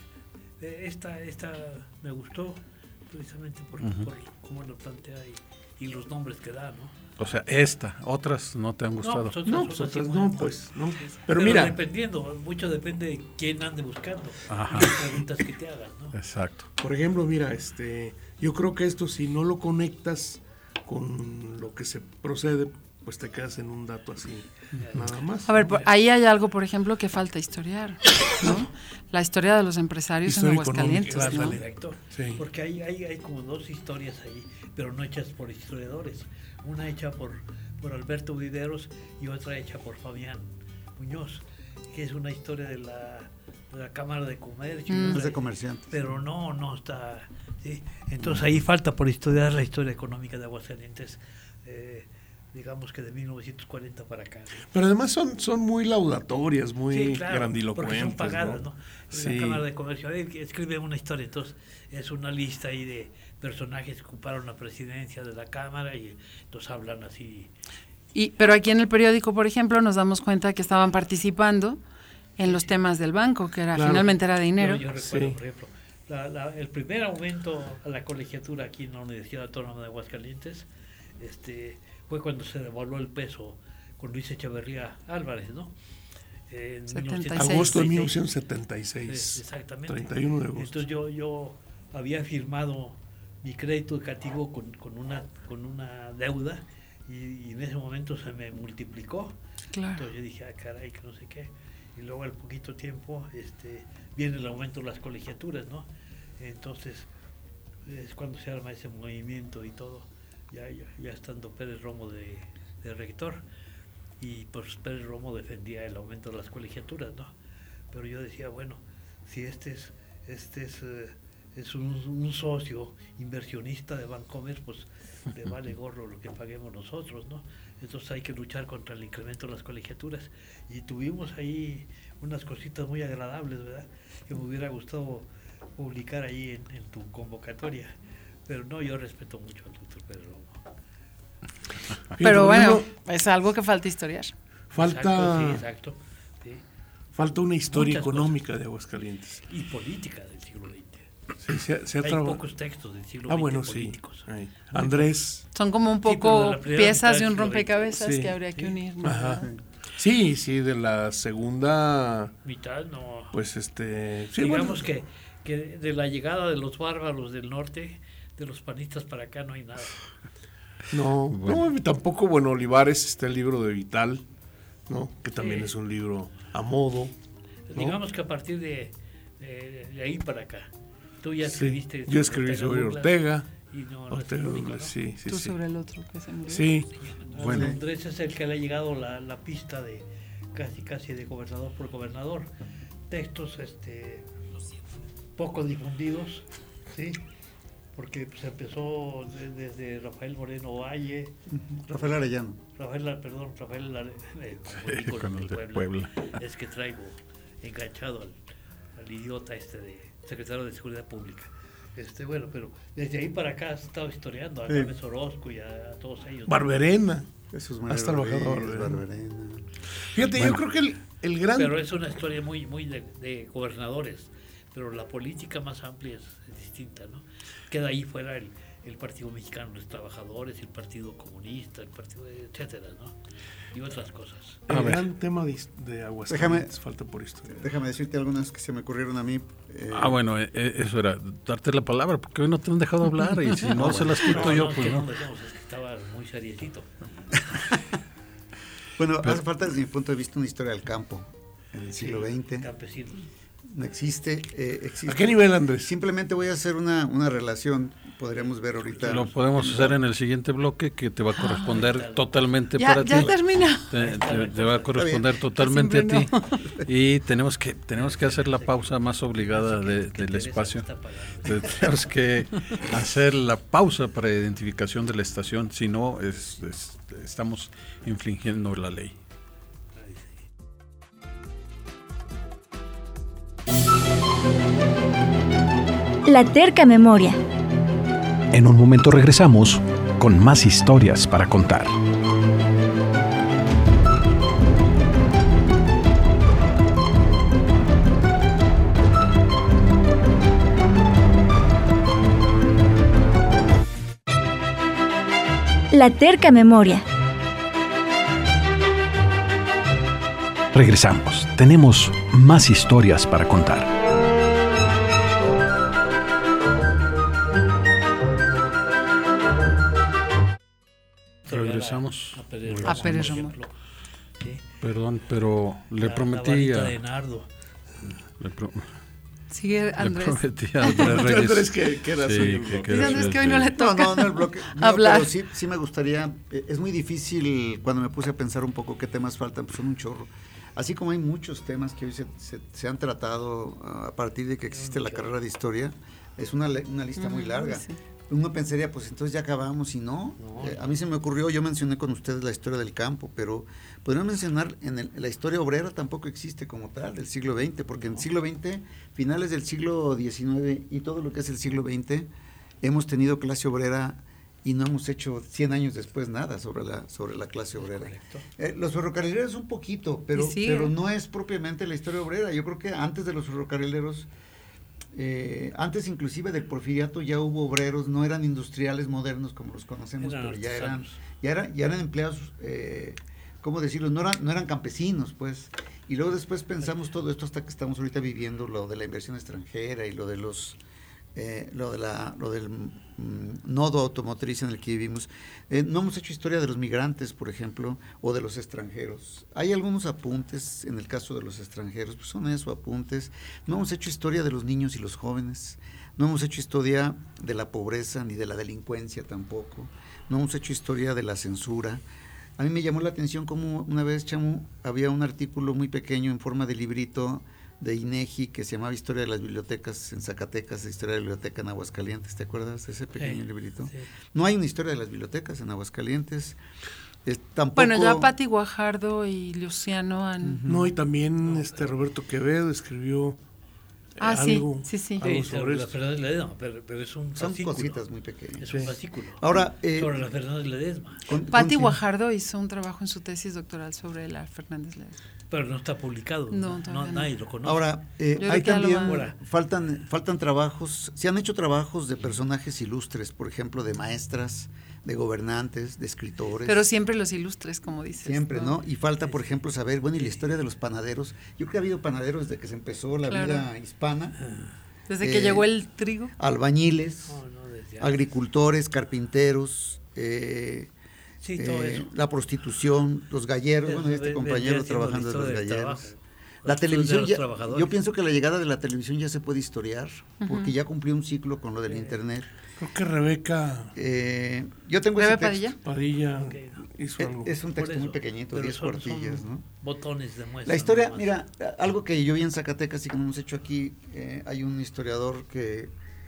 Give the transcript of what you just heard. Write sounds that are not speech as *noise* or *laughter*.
Eh, Esta, esta me gustó precisamente por, por cómo lo plantea y, y los nombres que da, ¿no? O sea, esta, otras no te han gustado. pues otras- No, pues otras sí, otras bueno, no, pues, no. Pero, Pero mira, dependiendo, mucho depende de quién ande buscando, Ajá. las preguntas que te hagan, ¿no? Exacto. por ejemplo, mira, este, yo creo que esto si no lo conectas con lo que se procede, pues te quedas en un dato así, nada más. A ver, por- ahí hay algo, por ejemplo, que falta historiar, ¿no? La historia de los empresarios en Aguascalientes, ¿no? Perfecto. Sí. Porque hay, hay, hay como dos historias ahí, pero no hechas por historiadores. Una hecha por, por Alberto Viveros y otra hecha por Fabián Muñoz, que es una historia de la, de la Cámara de Comercio. Mm. otra- Es de comerciantes. pero no, no está. ¿sí? Entonces ahí falta por estudiar la historia económica de Aguascalientes, eh, digamos que de 1940 para acá. ¿no? Pero además son, son muy laudatorias, muy Sí, claro, grandilocuentes. Son pagadas, ¿no? ¿no? Sí. La Cámara de Comercio "Oye, que escribe una historia, entonces es una lista ahí de personajes que ocuparon la presidencia de la Cámara y entonces hablan así. Y, pero aquí en el periódico, por ejemplo, nos damos cuenta que estaban participando en los temas del banco, que era Claro. finalmente era dinero. Yo, yo recuerdo, Sí. por ejemplo, la- la- el primer aumento a la colegiatura aquí en la Universidad Autónoma de Aguascalientes este, fue cuando se devaluó el peso con Luis Echeverría Álvarez, ¿no? En 76. Agosto de 1976. 1976. Es- exactamente. 31 de agosto. Entonces yo, yo había firmado mi crédito educativo con, con una, con una deuda y, y en ese momento se me multiplicó. Claro. Entonces yo dije, ah, caray, que no sé qué. Y luego al poquito tiempo este, viene el aumento de las colegiaturas, ¿no? Entonces es cuando se arma ese movimiento y todo, ya, ya, ya estando Pérez Romo de, de rector. Y pues Pérez Romo defendía el aumento de las colegiaturas, ¿no? Pero yo decía, bueno, si este es, este es, eh, es un, un socio inversionista de Bancomer, pues le *laughs* vale gorro lo que paguemos nosotros, ¿no? Entonces hay que luchar contra el incremento de las colegiaturas. Y tuvimos ahí unas cositas muy agradables, ¿verdad? Que me hubiera gustado publicar ahí en, en tu convocatoria. Pero no, yo respeto mucho al doctor Pero bueno, es algo que falta historiar. falta, Exacto, sí, exacto. sí. falta una historia Muchas económica de Aguascalientes. Y política del siglo XX. Sí, se ha- se ha Hay pocos textos del siglo XX Ah, bueno, sí. políticos. Andrés. Son como un poco piezas de un rompecabezas Sí, que habría que unir. ¿no? Ajá. Sí, sí, de la segunda, Mitad no. pues este... Sí, Digamos bueno, que, que de la llegada de los bárbaros del norte, de los panistas para acá no hay nada. No, Bueno. no, tampoco, bueno, Olivares está el libro de Vital, ¿no? Que también Sí. es un libro a modo. ¿no? Digamos que a partir de, de, de ahí para acá, tú ya Sí, escribiste. Yo escribí sobre Ortega. Y no, no es Ortega único, sí, sí, Tú sí. sobre el otro que se murió. Sí, Bueno. Andrés es el que le ha llegado la, la pista de casi casi de gobernador por gobernador. Textos este poco difundidos, ¿sí? Porque se empezó de- desde Rafael Moreno Valle, Rafael Arellano. Rafael, perdón, Rafael Lare- eh, Puebla, Puebla. es que traigo enganchado al, al idiota este de secretario de Seguridad Pública. Este, bueno, pero desde ahí para acá has estado historiando a Sí. Orozco y a, a todos ellos. Barberena. Jesús Hasta el María Rodríguez, ¿verdad? Barberena. Fíjate, yo creo que el, el gran... Pero es una historia muy, muy de, de gobernadores. Pero la política más amplia es, es distinta, ¿no? Queda ahí fuera el, el Partido Mexicano de los Trabajadores, el Partido Comunista, el Partido, de- etcétera, ¿no? Y otras cosas. el A ver. gran tema de, de Aguascalientes falta por historia. Déjame decirte algunas que se me ocurrieron a mí. eh, Ah, bueno, eh, eh, eso era, darte la palabra, porque hoy no te han dejado hablar y si no *laughs* se las quito yo, es pues que no. no dejemos, es que estaba muy seriecito. Bueno, hace falta desde mi punto de vista una historia del campo en el siglo XX. Campesinos. No existe, eh, existe. ¿A qué nivel, Andrés? Simplemente voy a hacer una, una relación, podríamos ver ahorita. Lo podemos hacer en el siguiente bloque que te va a corresponder totalmente Ya, para ya ti. terminó. Te, te- te va a corresponder totalmente a ti. Y tenemos que tenemos que hacer la pausa más obligada de- del espacio. Tenemos que hacer la pausa para identificación de la estación, si no es- es- estamos infringiendo la ley. La terca memoria. En un momento regresamos con más historias para contar. La terca memoria. Regresamos. Tenemos más historias para contar. Regresamos. A Pérez A Romo, Pérez ejemplo. Sí. Perdón, pero le La- la prometí varita a, de nardo. le pro- Sigue le Andrés. prometí a *laughs* Andrés Reyes. Andrés, que, que era Sí, suyo, que- que Dice era Andrés que hoy no le toca no, no el bloque. *laughs* No, hablar. pero sí, sí me gustaría. eh, Es muy difícil cuando me puse a pensar un poco qué temas faltan, pues son un chorro. Así como hay muchos temas que hoy se, se- se han tratado ah, a partir de que existe la carrera de historia, es una, le- una lista muy Ujú, larga. sí. Uno pensaría, pues entonces ya acabamos y no. Eh, a mí se me ocurrió, yo mencioné con ustedes la historia del campo, pero podrían mencionar en el- la historia obrera tampoco existe como tal del siglo XX, porque en el siglo XX, finales del siglo XIX y todo lo que es el siglo XX, hemos tenido clase obrera y no hemos hecho 100 años después nada sobre la, sobre la clase obrera. Eh, los ferrocarrileros un poquito, pero, pero no es propiamente la historia obrera. Yo creo que antes de los ferrocarrileros, eh, antes inclusive del porfiriato ya hubo obreros, no eran industriales modernos como los conocemos, Eran pero ya eran, ya eran, ya eran empleados, eh, ¿cómo decirlo? No eran, no eran campesinos, pues. Y luego después pensamos todo esto hasta que estamos ahorita viviendo lo de la inversión extranjera y lo de los eh, lo de la lo del mm, nodo automotriz en el que vivimos. Eh, no hemos hecho historia de los migrantes, por ejemplo, o de los extranjeros. Hay algunos apuntes en el caso de los extranjeros, pues son eso, apuntes. No hemos hecho historia de los niños y los jóvenes. No hemos hecho historia de la pobreza ni de la delincuencia tampoco. No hemos hecho historia de la censura. A mí me llamó la atención como una vez, Chamu, había un artículo muy pequeño en forma de librito de INEGI que se llamaba Historia de las Bibliotecas en Zacatecas, Historia de la Biblioteca en Aguascalientes, ¿te acuerdas de ese pequeño Sí, librito? sí. No hay una historia de las bibliotecas en Aguascalientes. Es, tampoco, Bueno, ya Patti Guajardo y Luciano han... No, y también este Roberto Quevedo escribió eh, Ah, sí, algo, sí, sí. algo Sí, sobre la. Fernández Ledesma, pero, pero es un son fascículo. cositas muy pequeñas. Es un Sí. fascículo. Ahora, eh, sobre la Fernández Ledesma. con- Patti conti- Guajardo hizo un trabajo en su tesis doctoral sobre la Fernández Ledesma. Pero no está publicado. No, no. nadie lo conoce. Ahora, eh, hay también, faltan, faltan trabajos, se han hecho trabajos de personajes ilustres, por ejemplo, de maestras, de gobernantes, de escritores. Pero siempre los ilustres, como dices. Siempre, ¿no? Y falta, por ejemplo, saber, bueno, y la historia de los panaderos. Yo creo que ha habido panaderos desde que se empezó la Claro. vida hispana, Desde que Eh, llegó el trigo. albañiles, no, agricultores, carpinteros, eh, Sí, todo eh, eso. la prostitución, los galleros, bueno, este compañero trabajando de los galleros. trabajo. La televisión, ya, yo pienso que la llegada de la televisión ya se puede historiar, porque ya cumplió un ciclo con lo del internet. Creo que Rebeca Eh, yo tengo ¿Bebe ese texto. Padilla? Padilla hizo Eh, algo. Es un texto muy pequeñito, pero 10 son- cuartillas. Botones de muestra. La historia, mira, algo que yo vi en Zacatecas y que no hemos hecho aquí, eh, hay un historiador que